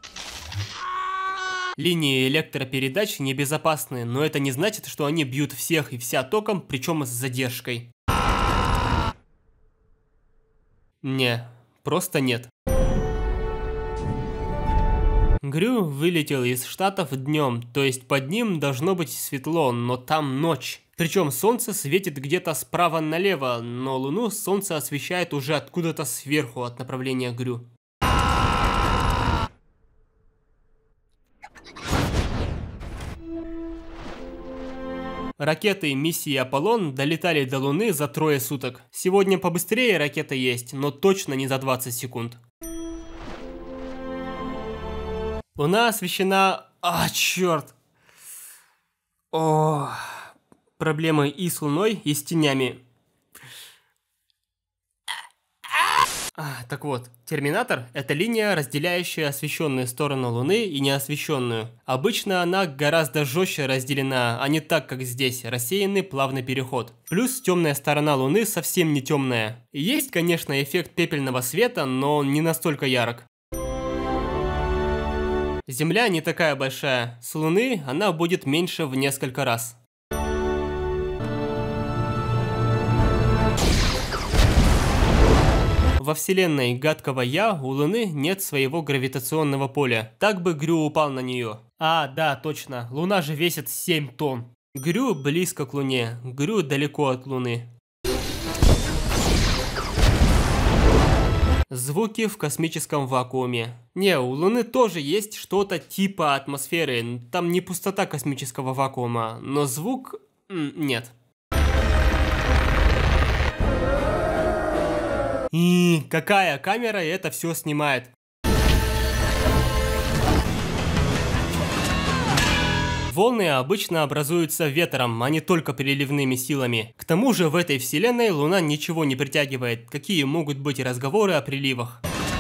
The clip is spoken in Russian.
Линии электропередач небезопасны, но это не значит, что они бьют всех и вся током, причем с задержкой. Не, просто нет. Грю вылетел из Штатов днем, то есть под ним должно быть светло, но там ночь. Причем солнце светит где-то справа налево, но луну солнце освещает уже откуда-то сверху от направления Грю. Ракеты миссии Аполлон долетали до Луны за трое суток. Сегодня побыстрее ракета есть, но точно не за 20 секунд. Луна освещена... А, черт! О, проблемы и с Луной, и с тенями. А, так вот, терминатор – это линия, разделяющая освещенную сторону Луны и неосвещенную. Обычно она гораздо жестче разделена, а не так, как здесь, рассеянный плавный переход. Плюс темная сторона Луны совсем не темная. Есть, конечно, эффект пепельного света, но он не настолько ярок. Земля не такая большая, с Луны она будет меньше в несколько раз. Во вселенной гадкого Я у Луны нет своего гравитационного поля. Так бы Грю упал на нее. А, да, точно. Луна же весит 7 тонн. Грю близко к Луне. Грю далеко от Луны. Звуки в космическом вакууме. Не, у Луны тоже есть что-то типа атмосферы. Там не пустота космического вакуума, но звук... нет. И какая камера это все снимает? Волны обычно образуются ветром, а не только переливными силами. К тому же в этой вселенной Луна ничего не притягивает, какие могут быть разговоры о приливах.